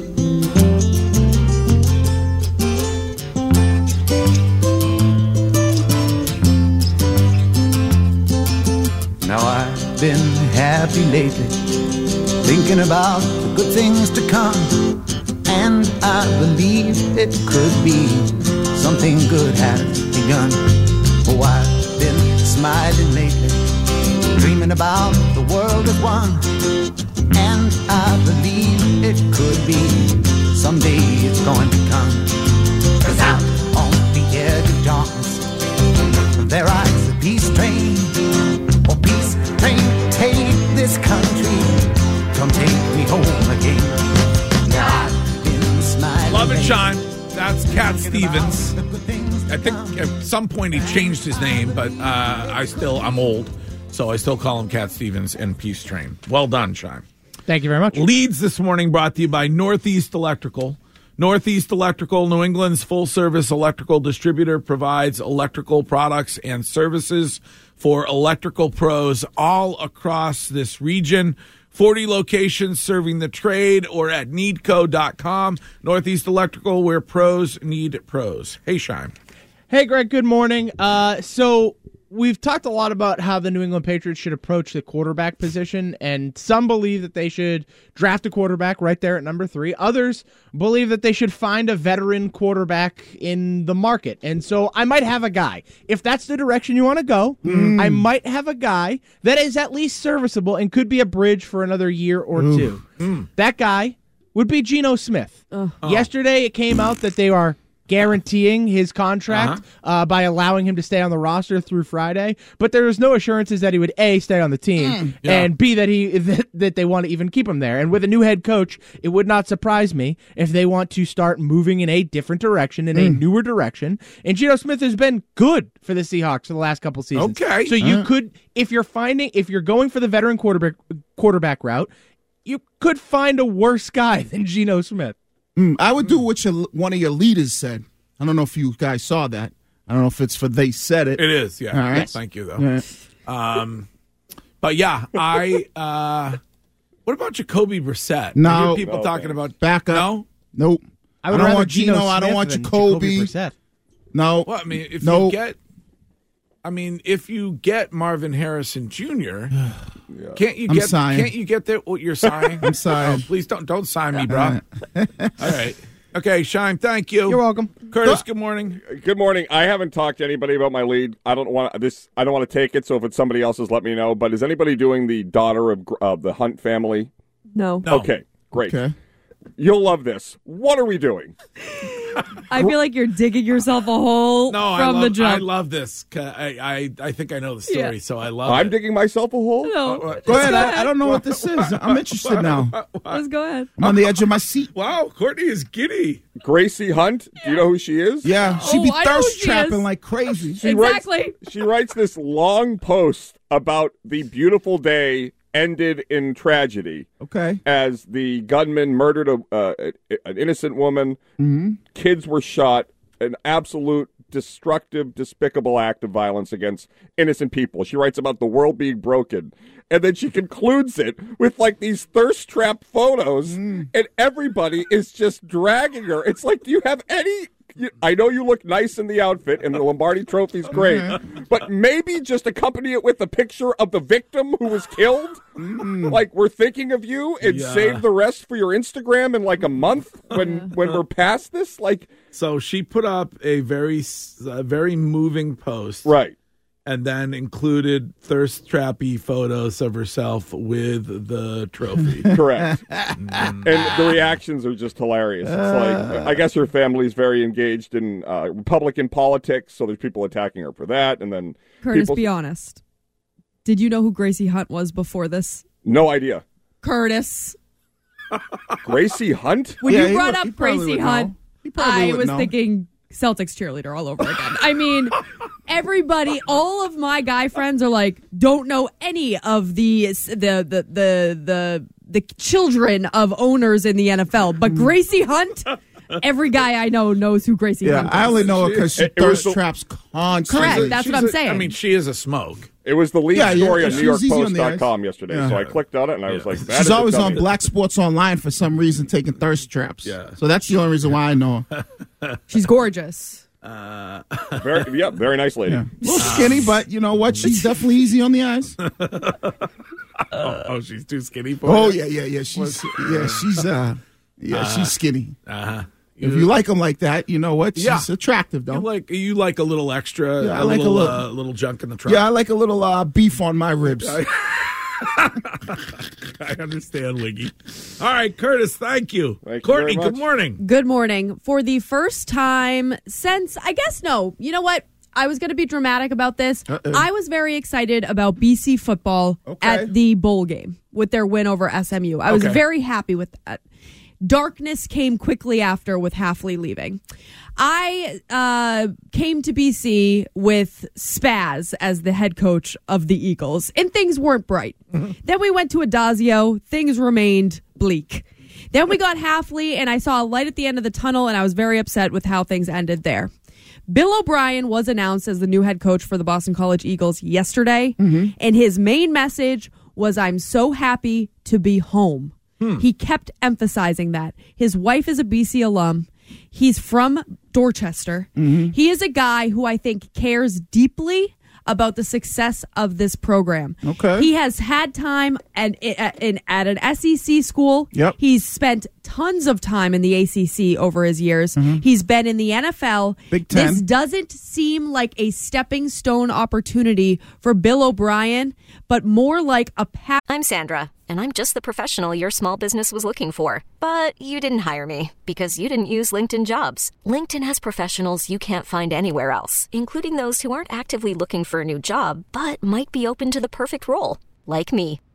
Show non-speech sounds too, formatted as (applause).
About the good things to come. And I believe it could be something good has begun. Oh, I've been smiling lately, dreaming about the world as one. And I believe it could be someday it's going think at some point he changed his name, but uh, I still I'm old, so I still call him Cat Stevens and Peace Train. Well done, Shine. Thank you very much. Leads this morning brought to you by Northeast Electrical. Northeast Electrical, New England's full service electrical distributor, provides electrical products and services for electrical pros all across this region. 40 locations serving the trade or at needco.com. Northeast Electrical, where pros need pros. Hey, Shine. Hey, Greg. Good morning. Uh, so we've talked a lot about how the New England Patriots should approach the quarterback position, and some believe that they should draft a quarterback right there at number three. Others believe that they should find a veteran quarterback in the market. And so I might have a guy. If that's the direction you want to go, I might have a guy that is at least serviceable and could be a bridge for another year or two. That guy would be Geno Smith. Yesterday, it came out that they are guaranteeing his contract uh-huh. uh by allowing him to stay on the roster through Friday, but there was no assurances that he would a stay on the team mm, and b that he (laughs) that, that they want to even keep him there. And with a new head coach, it would not surprise me if they want to start moving in a different direction, in a mm. newer direction. And Geno Smith has been good for the Seahawks for the last couple seasons. Okay. so you uh-huh. could if you're finding if you're going for the veteran quarterback quarterback route. You could find a worse guy (laughs) than Geno Smith. Mm, I would do what your, one of your leaders said. I don't know if you guys saw that. I don't know if it's for they said it. It is, yeah. All right. Thank you, though. Yeah. Um, but yeah, I. Uh, what about Jacoby Brissett? No. I hear people No, talking thanks. about Back up. No, Nope. I would don't want Geno Geno. I don't want than Jacoby. Brissett. No. well, I mean, if No. you get, I mean, if you get Marvin Harrison Jr., (sighs) can't you I'm get? sighing. Can't you get that? What oh, you're signing? (laughs) I'm sighing. Oh, please don't don't sign me, bro. (laughs) All right. Okay, Shine. Thank you. You're welcome. Curtis. Good morning. Good morning. I haven't talked to anybody about my lead. I don't want this. I don't want to take it. So if it's somebody else's, let me know. But is anybody doing the daughter of Gr- of the Hunt family? No. No. Okay, great. Okay. You'll love this. What are we doing? (laughs) I feel like you're digging yourself a hole No, from I love, the jump. I love this. I, I I think I know the story, Yeah. so I love I'm it. digging myself a hole. no. Uh, Go ahead. I, I don't know what this is. I'm interested now. Let's go ahead. I'm on the edge of my seat. Wow, Courtney is giddy. Gracie Hunt. Do you know who she is? Yeah, she Oh, be I know who thirst she trapping is. like crazy. She writes- Exactly. she writes this long post about the beautiful day ended in tragedy Okay. as the gunman murdered a, uh, an innocent woman. Kids were shot. An absolute destructive, despicable act of violence against innocent people. She writes about the world being broken. And then she concludes it with like these thirst trap photos, and everybody is just dragging her. It's like, do you have any? You- I know you look nice in the outfit, and the Lombardi Trophy's great, mm-hmm. but maybe just accompany it with a picture of the victim who was killed. Like we're thinking of you, and Yeah. save the rest for your Instagram in like a month when when we're past this. Like, So she put up a very a very moving post, right? And then included thirst trappy photos of herself with the trophy. (laughs) Correct. and the reactions are just hilarious. It's like I guess her family's very engaged in uh, Republican politics, so there's people attacking her for that, and then Curtis, people. be honest. Did you know who Gracie Hunt was before this? no idea. Curtis. (laughs) Gracie Hunt. When Yeah, you he brought would- up Gracie Hunt, know. He probably I was know. thinking Celtics cheerleader all over again. I mean, (laughs) everybody, all of my guy friends are like, don't know any of the the the the the, the children of owners in the NFL, but hmm. Gracie Hunt. Every guy I know knows who Gracie Yeah, Hunt is. I only know her because she It- it thirst the- traps constantly. Correct, that's She's what I'm a- saying. I mean, she is a smoke. It was the lead Yeah, yeah, story on she's easy on the NewYorkPost.com yesterday, Yeah. so I clicked on it and I was like, that She's is always on. Black Sports Online for some reason, taking thirst traps. Yeah. So that's the only reason why I know her. (laughs) She's gorgeous. Very, yeah, very nice lady. Yeah. A little skinny, but you know what? She's definitely easy on the eyes. (laughs) oh, oh, she's too skinny for Oh you? yeah, yeah, yeah. She's yeah, she's uh, yeah, she's skinny. Uh-huh. If you like them like that, you know what? She's Yeah. attractive though. You like you like a little extra, Yeah, I a like a little, little- uh, little junk in the trunk. yeah, I like a little uh, beef on my ribs. (laughs) (laughs) I understand, Wiggy. All right, Curtis, thank you. Thank you Courtney, very good much. morning. Good morning. For the first time since, I guess, no, you know what? I was going to be dramatic about this. Uh-oh. I was very excited about BC football Okay. at the bowl game with their win over SMU. I was Okay. very happy with that. Darkness came quickly after with Hafley leaving. I uh, came to BC with Spaz as the head coach of the Eagles, and things weren't bright. Then we went to Addazio, things remained bleak. Then we got Hafley, and I saw a light at the end of the tunnel, and I was very upset with how things ended there. Bill O'Brien was announced as the new head coach for the Boston College Eagles yesterday, and his main message was I'm so happy to be home. Hmm. He kept emphasizing that. His wife is a BC alum. He's from Dorchester. Mm-hmm. He is a guy who I think cares deeply about the success of this program. Okay. He has had time and eh, eh, in, at an SEC school. Yep. He's spent tons of time in the ACC over his years. Mm-hmm. He's been in the NFL. Mm-hmm. Big Ten. This doesn't seem like a stepping stone opportunity for Bill O'Brien, but more like a path. I'm Sandra, and I'm just the professional your small business was looking for. But you didn't hire me because you didn't use LinkedIn jobs. LinkedIn has professionals you can't find anywhere else, including those who aren't actively looking for a new job but might be open to the perfect role, like me.